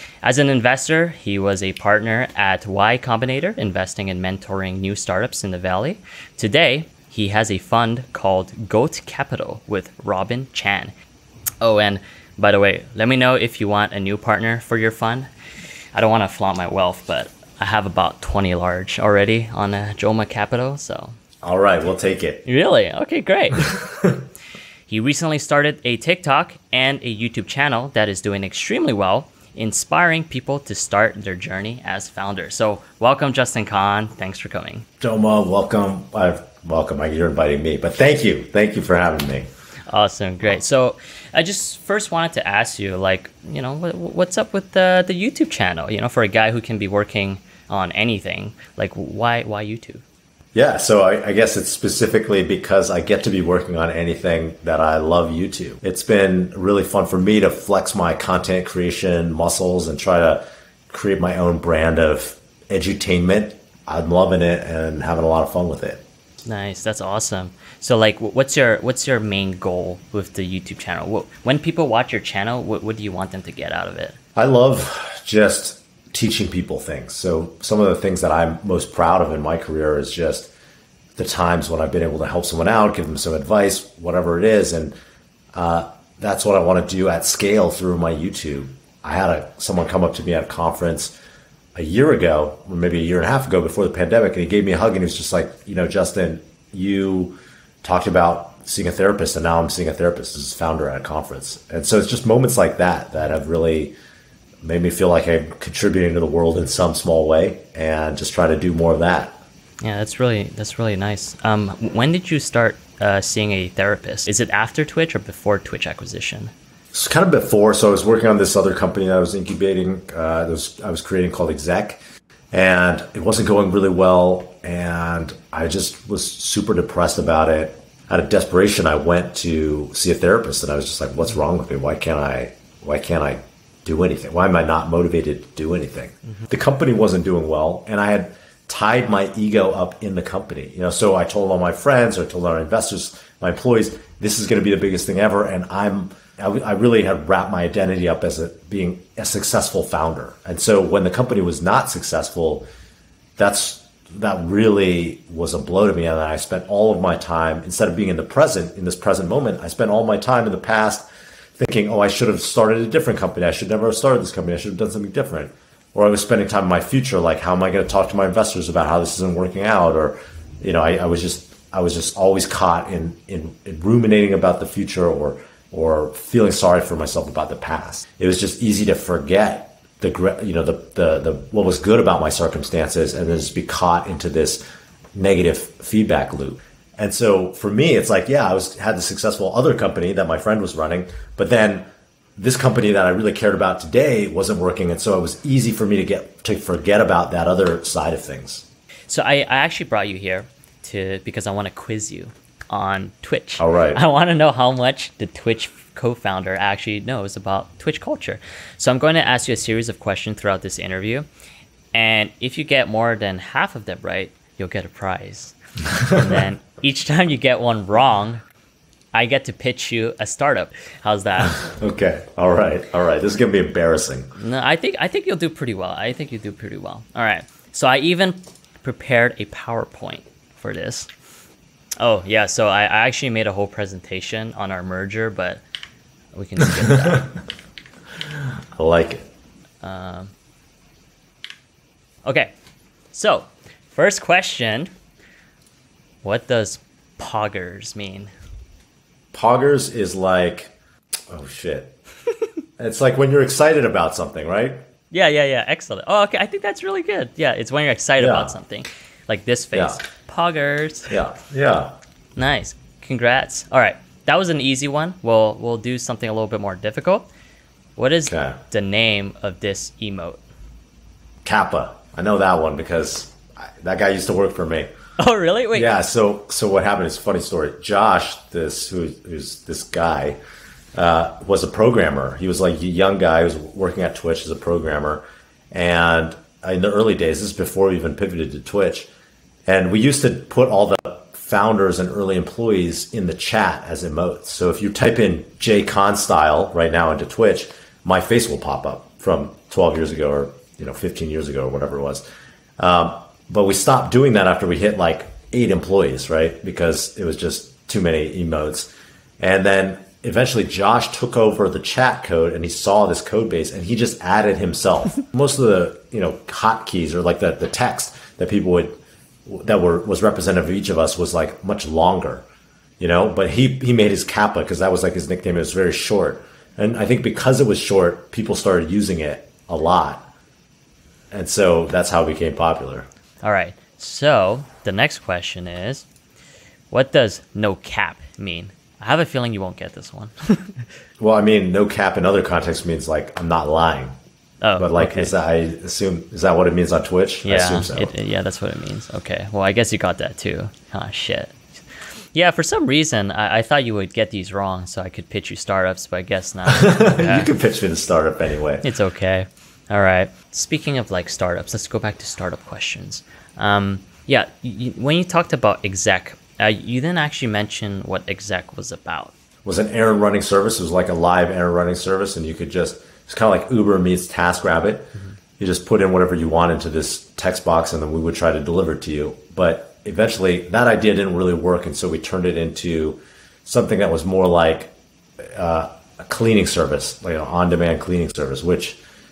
As an investor, he was a partner at Y Combinator, investing in mentoring new startups in the Valley. Today, he has a fund called Goat Capital with Robin Chan. Oh, and by the way, let me know if you want a new partner for your fund. I don't want to flaunt my wealth, but I have about 20 large already on uh, Joma Capital, so. All right, we'll take it. Really? Okay, great. he recently started a TikTok and a YouTube channel that is doing extremely well, inspiring people to start their journey as founders. So, welcome, Justin Kan. Thanks for coming. Joma, welcome. I've welcome. You're inviting me, but thank you, thank you for having me. Awesome, great. So, I just first wanted to ask you, like, you know, what, what's up with the the YouTube channel? You know, for a guy who can be working on anything, like, why why YouTube? Yeah, so I, I, guess it's specifically because I get to be working on anything that I love YouTube. It's been really fun for me to flex my content creation muscles and try to create my own brand of edutainment. I'm loving it and having a lot of fun with it. Nice, that's awesome. So, like, what's your what's your main goal with the YouTube channel? When people watch your channel, what, what do you want them to get out of it? I love just teaching people things. So, some of the things that I'm most proud of in my career is just the times when I've been able to help someone out, give them some advice, whatever it is, and uh, that's what I want to do at scale through my YouTube. I had a, someone come up to me at a conference a year ago, or maybe a year and a half ago before the pandemic, and he gave me a hug and he was just like, you know, Justin, you talked about seeing a therapist, and now I'm seeing a therapist as founder at a conference. And so it's just moments like that that have really made me feel like I'm contributing to the world in some small way and just try to do more of that. Yeah, that's really that's really nice. Um, when did you start uh, seeing a therapist? Is it after Twitch or before Twitch acquisition? It's kind of before. So I was working on this other company that I was incubating. Uh, was, I was creating called Exec, and it wasn't going really well. And I just was super depressed about it. Out of desperation, I went to see a therapist, and I was just like, "What's wrong with me? Why can't I? Why can't I do anything? Why am I not motivated to do anything?" Mm-hmm. The company wasn't doing well, and I had tied my ego up in the company. You know, so I told all my friends, or told our investors, my employees, this is going to be the biggest thing ever, and I'm I, really had wrapped my identity up as a, being a successful founder. And so when the company was not successful, that's that really was a blow to me. And I spent all of my time instead of being in the present, in this present moment, I spent all my time in the past thinking, oh, I should have started a different company. I should never have started this company. I should have done something different. Or I was spending time in my future, like how am I going to talk to my investors about how this isn't working out? Or, you know, I, I was just I was just always caught in, in, in ruminating about the future or or feeling sorry for myself about the past. It was just easy to forget the you know the the, the what was good about my circumstances and then just be caught into this negative feedback loop. And so for me, it's like, yeah, I was had the successful other company that my friend was running, but then this company that I really cared about today wasn't working, and so it was easy for me to get to forget about that other side of things. So I, I actually brought you here to because I want to quiz you on Twitch. All right. I want to know how much the Twitch co-founder actually knows about Twitch culture. So I'm going to ask you a series of questions throughout this interview, and if you get more than half of them right, you'll get a prize. and then each time you get one wrong, I get to pitch you a startup. How's that? okay. All right. All right. This is gonna be embarrassing. No, I think I think you'll do pretty well. I think you do pretty well. All right. So I even prepared a PowerPoint for this. Oh yeah, so I, I actually made a whole presentation on our merger, but we can skip that. I like it. Um, okay, so first question: What does poggers mean? Poggers is like, oh shit. it's like when you're excited about something, right? Yeah, yeah, yeah. Excellent. Oh, okay. I think that's really good. Yeah, it's when you're excited yeah. about something, like this face. Yeah. Poggers. Yeah. Yeah. Nice. Congrats. All right. That was an easy one. We'll we'll do something a little bit more difficult. What is okay. the name of this emote? Kappa. I know that one because I, that guy used to work for me. Oh, really? Wait. Yeah. So so what happened is a funny story. Josh, this who, who's this guy, uh, was a programmer. He was like a young guy who was working at Twitch as a programmer, and in the early days, this is before we even pivoted to Twitch, and we used to put all the founders and early employees in the chat as emotes. So if you type in JKanStyle right now into Twitch, my face will pop up from 12 years ago or you know 15 years ago or whatever it was. Um, but we stopped doing that after we hit like eight employees, right? Because it was just too many emotes. And then eventually Josh took over the chat code and he saw this code base and he just added himself. Most of the, you know, hotkeys or like the, the text that people would that were was representative of each of us was like much longer, you know. But he he made his Kappa because that was like his nickname. It was very short, and I think because it was short, people started using it a lot, and so that's how it became popular. All right. So the next question is, what does no cap mean? I have a feeling you won't get this one. well, I mean, no cap in other contexts means like I'm not lying. Oh, but like, okay. is that I assume is that what it means on Twitch? Yeah, so. it, yeah, that's what it means. Okay, well, I guess you got that too. Ah, shit. Yeah, for some reason, I, I, thought you would get these wrong, so I could pitch you startups, but I guess not. you can pitch me the startup anyway. It's okay. All right. Speaking of like startups, let's go back to startup questions. Um, yeah, you, when you talked about exec, uh, you didn't actually mention what exec was about. It was an errand running service. It was like a live errand running service, and you could just it's kind of like Uber meets TaskRabbit. Mm-hmm. You just put in whatever you want into this text box, and then we would try to deliver it to you. But eventually, that idea didn't really work, and so we turned it into something that was more like uh, a cleaning service, like an on-demand cleaning service, which